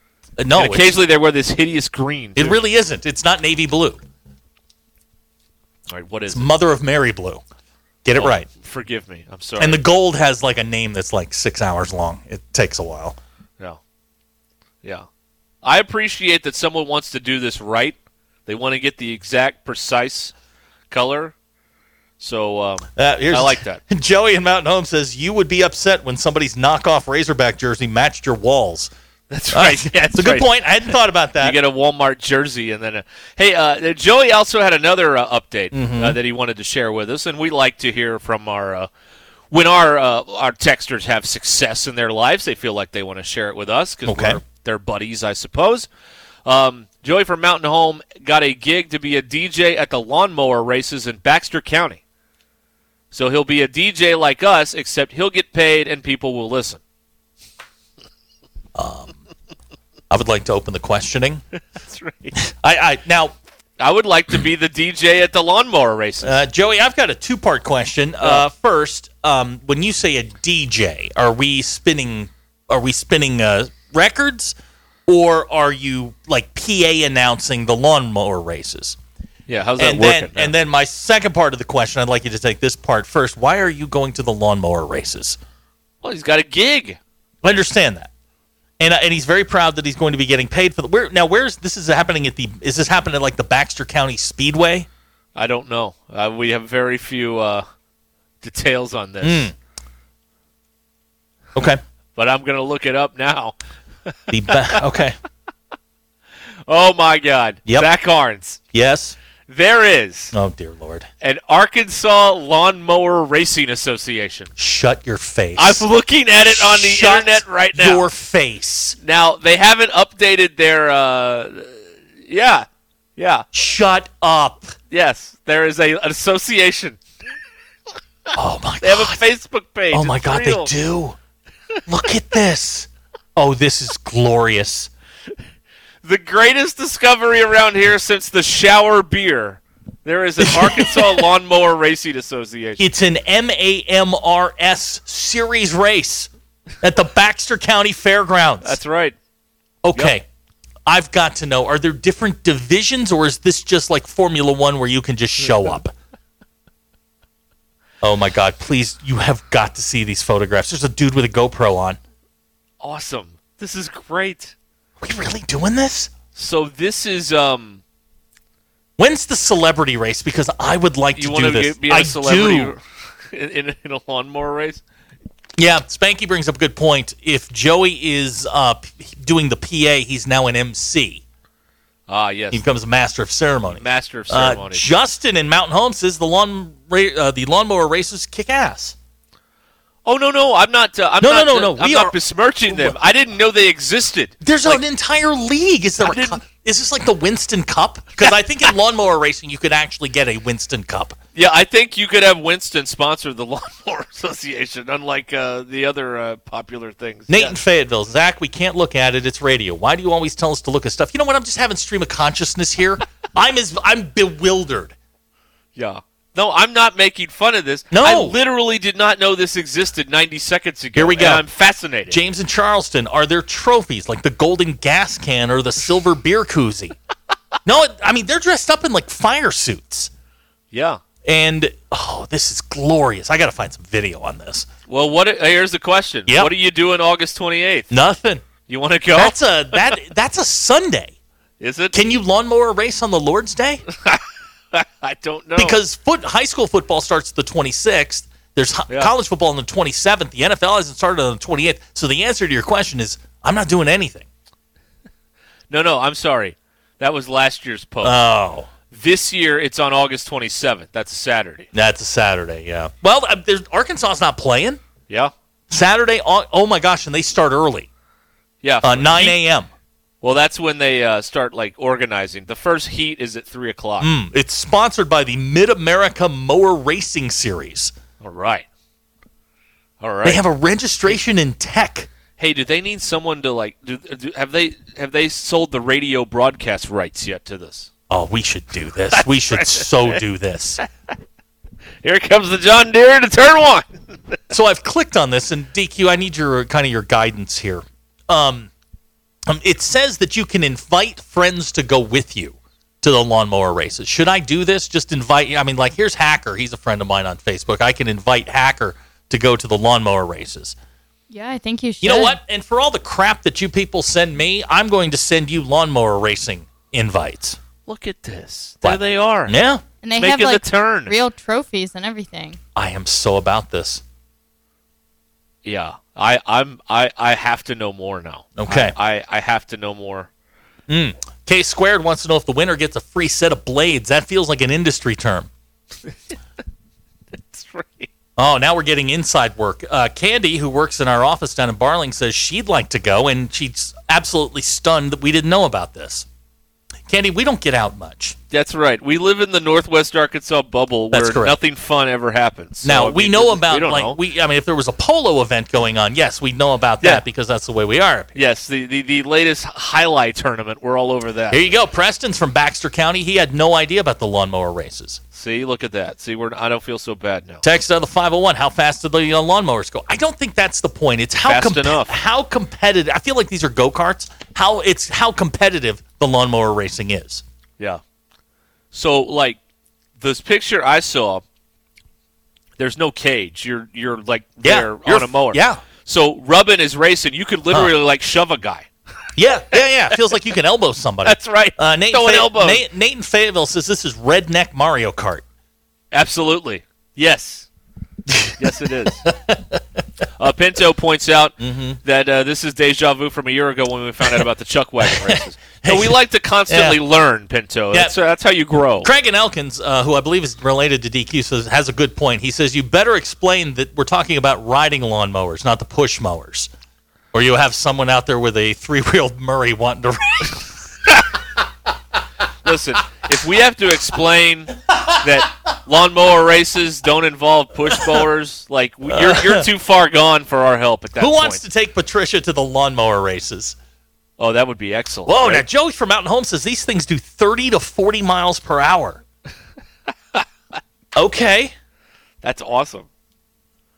Uh, no, And occasionally they wear this hideous green. It too. really isn't. It's not navy blue. All right, what is It's Mother of Mary blue. Get it Oh, right. Forgive me. I'm sorry. And the gold has like a name that's like six hours long. It takes a while. Yeah. Yeah. I appreciate that someone wants to do this right. They want to get the exact, precise color. So um, Uh, here's- I like that. Joey in Mountain Home says you would be upset when somebody's knockoff Razorback jersey matched your walls. That's All right. Yeah, It's a good point. I hadn't thought about that. You get a Walmart jersey, and then a, hey, uh, Joey also had another uh, update Mhm. uh, that he wanted to share with us, and we like to hear from our uh, when our uh, our texters have success in their lives, they feel like they want to share it with us because Okay. we're their buddies, I suppose. Um, Joey from Mountain Home got a gig to be a DJ at the lawnmower races in Baxter County. So he'll be a DJ like us, except he'll get paid and people will listen. I would like to open the questioning. That's right. I, I now I would like to be the DJ at the lawnmower races. Uh, Joey, I've got a two-part question. Uh, first, um, when you say a DJ, are we spinning? Are we spinning uh, records, or are you like PA announcing the lawnmower races? Yeah, how's that and working? Then, and then my second part of the question, I'd like you to take this part first. Why are you going to the lawnmower races? Well, he's got a gig. I understand that, and uh, and he's very proud that he's going to be getting paid for the. Where now? Where's this is happening at the? Is this happening at like the Baxter County Speedway? I don't know. Uh, we have very few uh, details on this. Mm. Okay. But I'm going to look it up now. The ba- okay. Oh, my God. Yep. Zach Arns. Yes. There is Oh dear lord. an Arkansas Lawnmower Racing Association. Shut your face. I'm looking at it on the Shut internet right now. Your face. Now, they haven't updated their. Uh, yeah. Yeah. Shut up. Yes, there is a an association. oh my They have a Facebook page. Oh my It's god, real. they do. Look at this. Oh, this is glorious. The greatest discovery around here since the shower beer. There is an Arkansas Lawnmower Racing Association. It's an MAMRS series race at the Baxter County Fairgrounds. That's right. Okay. I've got to know are there different divisions or is this just like Formula 1 where you can just show up? oh my god, please you have got to see these photographs. There's a dude with a GoPro on. Awesome. This is great. We really doing this? So this is um When's the celebrity race because I would like you to do want to this. get, be a I celebrity do. In, in, in a lawnmower race? Yeah, Spanky brings up a good point. If Joey is uh, p- doing the PA, he's now an MC. Ah, yes. He becomes a master of ceremony. Master of Uh, ceremony. Justin in Mountain Home says the lawn ra- uh, the lawnmower racers kick ass. oh no no, I'm not uh, I'm No, no, not no, uh, no, I'm we not are- Oh. besmirching them. I didn't know they existed. There's an entire league. Is there? A cup? Is this like the Winston Cup? Because I think in lawnmower racing you could actually get a Winston Cup. Yeah, I think you could have Winston sponsor the Lawnmower Association, unlike uh, the other uh, popular things. Nate in Fayetteville, Zach, we can't look at it. It's radio. Why do you always tell us to look at stuff? You know what? I'm just having stream of consciousness here. I'm as I'm bewildered. Yeah. No, I'm not making fun of this. No. I literally did not know this existed 90 seconds ago. Here we go. and I'm fascinated. James in Charleston, are there trophies like the golden gas can or the silver beer koozie? no, it- I mean they're dressed up in like fire suits. Yeah. And oh, this is glorious. I got to find some video on this. Well, what? here's the question. Yep. What are you doing August 28th? Nothing. Oh. You want to go? That's a that that's a Sunday. Is it? Can you lawnmower race on the Lord's Day? I don't know. Because foot high school football starts the 26th. There's ho- college football on the 27th. The NFL hasn't started on the 28th. So the answer to your question is I'm not doing anything. No, no, I'm sorry. That was last year's post. Oh. This year, it's on August 27th. That's a Saturday. That's a Saturday, yeah. Well, uh, there's, Arkansas's not playing. Yeah. Saturday, oh, oh my gosh, and they start early. Yeah. Uh, 9 a.m. Well, that's when they uh, start like organizing. The first heat is at three o'clock. Mm, it's sponsored by the Mid America Mower Racing Series. All right. All right. They have a registration in tech. hey, do they need someone to like? Do, do, have they have they sold the radio broadcast rights yet to this? Oh, we should do this. We should so do this. Here comes the John Deere to turn one. so I've clicked on this, and DQ, I need your kind of your guidance here. Um, um, it says that you can invite friends to go with you to the lawnmower races. Should I do this? Just invite? I mean, like here's Hacker. He's a friend of mine on Facebook. I can invite Hacker to go to the lawnmower races. Yeah, I think you should. You know what? And for all the crap that you people send me, I'm going to send you lawnmower racing invites. Look at this. There they are. Yeah, And they have Making the like turn. real trophies and everything. I am so about this. Yeah, I I'm I I have to know more now. Okay. I I, I have to know more. Mm. K squared wants to know if the winner gets a free set of blades. That feels like an industry term. That's right. Oh, now we're getting inside work. Uh, Candy, who works in our office down in Barling, says she'd like to go, and she's absolutely stunned that we didn't know about this. Candy, we don't get out much. That's right. We live in the Northwest Arkansas bubble That's where correct. nothing fun ever happens. So, now I we mean, know this- about we don't like know. we. I mean, if there was a polo event going on, yes, we'd know about Yeah. that because that's the way we are. Yes, the, the, the latest highlight tournament. We're all over that. Here you go, Preston's from Baxter County. He had no idea about the lawnmower races. See, look at that. See, we're I don't feel so bad now. Text on the 501. How fast do the uh, lawnmowers go? I don't think that's the point. It's how Fast compe- enough. how competitive. I feel like these are go karts. How it's how competitive the lawnmower racing is. Yeah. So like this picture I saw, there's no cage. You're you're like Yeah, there you're on a f- mower. yeah. So Rubbin is racing. You could literally like shove a guy. Yeah, yeah, yeah. It feels like you can elbow somebody. That's right. Uh, Nate, Throw an Fay- elbow. Nate, Nate in Fayetteville says this is redneck Mario Kart. Absolutely. Yes. yes, it is. Uh, Pinto points out Mm-hmm. that uh, this is deja vu from a year ago when we found out about the chuck wagon races. So we like to constantly Yeah. learn, Pinto. Yeah. That's, that's how you grow. Craig and Elkins, uh, who I believe is related to DQ, says has a good point. He says you better explain that we're talking about riding lawnmowers, not the push mowers, or you have someone out there with a three wheeled Murray wanting to. Listen, if we have to explain that lawnmower races don't involve push mowers, like w- you're, you're too far gone for our help at that Uh. Who point. wants to take Patricia to the lawnmower races? Oh, that would be excellent. Whoa, right? now Joey from Mountain Home says these things do 30 to 40 miles per hour. okay. That's awesome.